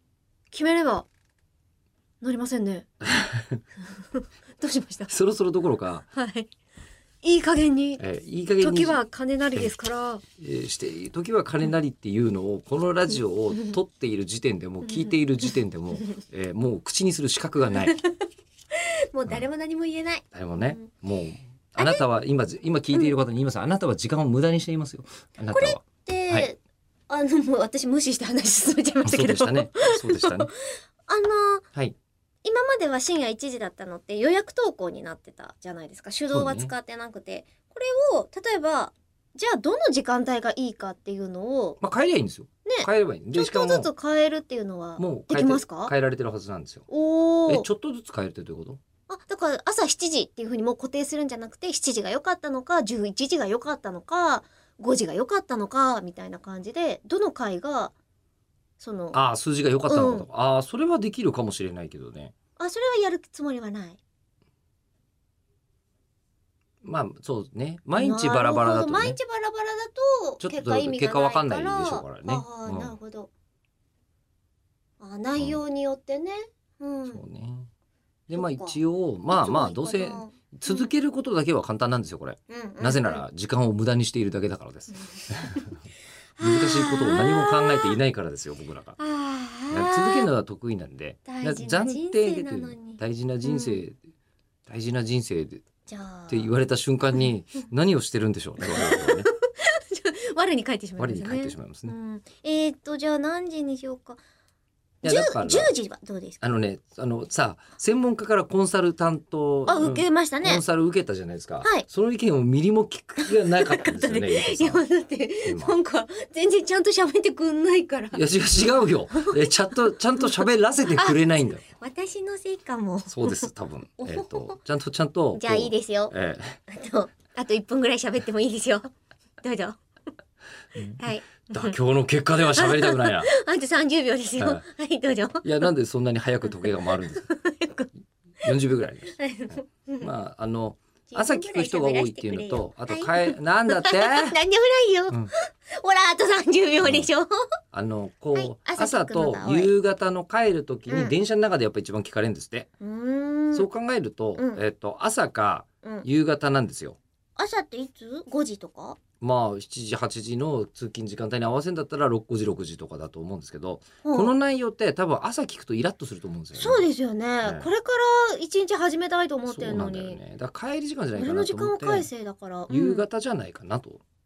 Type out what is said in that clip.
決めればなりませんね。 どうしましたそろそろどころか、はい。いい加減に、えーいい加減に時は金なりですから、えーして時は金なりっていうのをこのラジオを撮っている時点でも聞いている時点 でも、えーもう口にする資格がないもう誰も何も言えない。誰もねもうあなたは今今聞いている方に言いますあなたは時間を無駄にしていますよあなたはで、はいあの、もう私無視して話進めちゃいまあしたそうけでど。したねそうでしたね あの、はい今までは深夜1時だったのって予約投稿になってたじゃないですか。手動は使ってなくて。これを、例えば、じゃあどの時間帯がいいかっていうのを、まあ変えりゃいいんですよ、ね変えればいいちょでっしかともずつ変えるっていうのはもうで変えきてますか変えられてるはずなんですよおえおちょ。っとずつ変えるってどういうこあ、だから朝7時っていうふうにもう固定するんじゃなくて、7時が良かったのか、11時が良かったのか、5時が良かったのか、みたいな感じで、どの回が、その、とあああ数字が良かったのかとか、ああそれはできるかもしれないけどねそれはやるつもりはない。まあそうね毎日バラバラだなるほとど毎ね日バラバラだちと、ょっと結果意味がないから。結果わかんないでしょうからねああ、うんなるほど。あ内容によってね。うん。そうねそでっかまあ一応まあまあどういせつもいいかな続けることだけは簡単なんですよこれ、うんうんなぜなら時間を無駄にしているだけだからですうん難しいことを何も考えていないからですよ僕らがあーあー続けるのは得意なんで大事な人生なのに大事な人生、大事な人生でっじゃあて言われた瞬間に何をしてるんでしょうね我 々はね我に返ってしまい我ますにね。返ってしまいますね。うん、えー、っとじゃあ何時にしようか。い十やだから十時はどうですか。あのねあのさ専門家からコンサル担当あ受けましたコねン。サル受けたじゃないですか、はいその意見をミリも聞く気がなかったんです よねゆうこいさんやだって今なんか全然ちゃんと喋ってくんないからい。や違う違 うよえちゃんとちゃんと喋らせてくれないんだよ私のせいかも。そうです 多分えっ、とちゃんとちゃんとじゃあいいですすよ。えあとあと一分ぐらい喋ってもいいですよ。どうぞ。はい。え妥協の結果では喋りたく ないなあと三十秒ですよ。は、はいどうぞ。 いやなんでそんなに早く時計が回るんですか40秒ぐらいありますまああの朝聞く人が多いっていうのとあとはいかえなんだってなんでもないよ。うんほらあと三十秒でしょ。あのこう、はい朝朝聞くのとが多い夕方の帰る時うんに電車の中でやっぱ一番聞かれるんですって、うーん。そう考えると、うんえっと朝かうん。夕方なんですよ朝っていつ？五時とか？まあ7時8時の通勤時間帯に合わせるんだったら6時6時とかだと思うんですけど、ここの内容って多分朝聞くとイラッとすると思うんですよねそうですよね、ねこれから一日始めたいと思ってそるうなのんだよに、ねだから帰り時間じゃない俺かのな時と間思をって返せだから、うん夕方じゃないかなと、